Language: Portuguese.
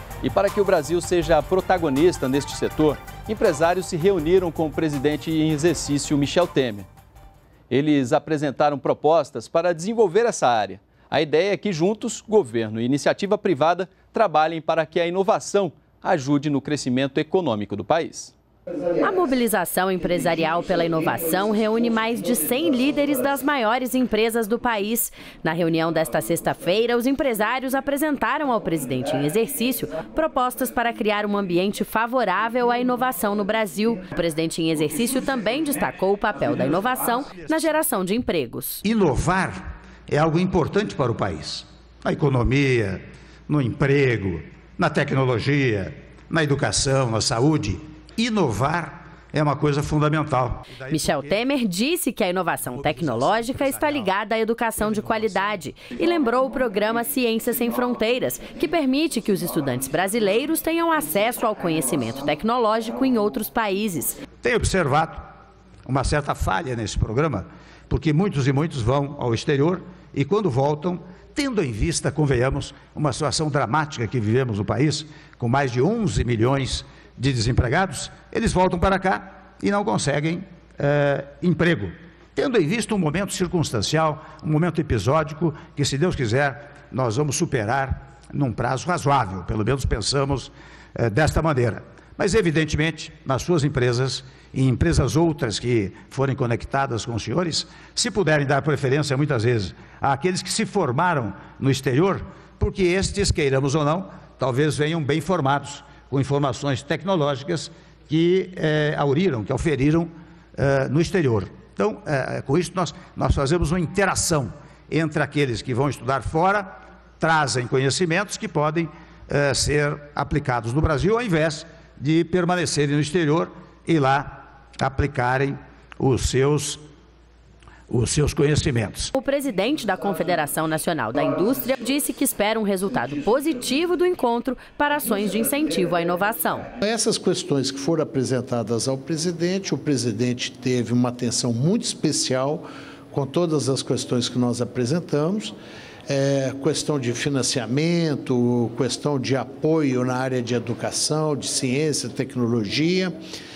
E para que o Brasil seja protagonista neste setor, empresários se reuniram com o presidente em exercício Michel Temer. Eles apresentaram propostas para desenvolver essa área. A ideia é que juntos, governo e iniciativa privada trabalhem para que a inovação ajude no crescimento econômico do país. A mobilização empresarial pela inovação reúne mais de 100 líderes das maiores empresas do país. Na reunião desta sexta-feira, os empresários apresentaram ao presidente em exercício propostas para criar um ambiente favorável à inovação no Brasil. O presidente em exercício também destacou o papel da inovação na geração de empregos. Inovar é algo importante para o país. Na economia, no emprego, na tecnologia, na educação, na saúde inovar é uma coisa fundamental. Michel Temer disse que a inovação tecnológica está ligada à educação de qualidade e lembrou o programa Ciências Sem Fronteiras, que permite que os estudantes brasileiros tenham acesso ao conhecimento tecnológico em outros países. Tenho observado uma certa falha nesse programa, porque muitos e muitos vão ao exterior e quando voltam, tendo em vista, convenhamos, uma situação dramática que vivemos no país, com mais de 11 milhões de de desempregados, eles voltam para cá e não conseguem é, emprego. Tendo em vista um momento circunstancial, um momento episódico, que, se Deus quiser, nós vamos superar num prazo razoável, pelo menos pensamos é, desta maneira. Mas, evidentemente, nas suas empresas e empresas outras que forem conectadas com os senhores, se puderem dar preferência, muitas vezes, àqueles que se formaram no exterior, porque estes, queiramos ou não, talvez venham bem formados com informações tecnológicas que é, auriram, que auferiram é, no exterior. Então, é, com isso, nós, nós fazemos uma interação entre aqueles que vão estudar fora, trazem conhecimentos que podem ser aplicados no Brasil, ao invés de permanecerem no exterior e lá aplicarem os seus os seus conhecimentos. O presidente da Confederação Nacional da Indústria disse que espera um resultado positivo do encontro para ações de incentivo à inovação. Essas questões que foram apresentadas ao presidente, o presidente teve uma atenção muito especial com todas as questões que nós apresentamos. É, questão de financiamento, questão de apoio na área de educação, de ciência, tecnologia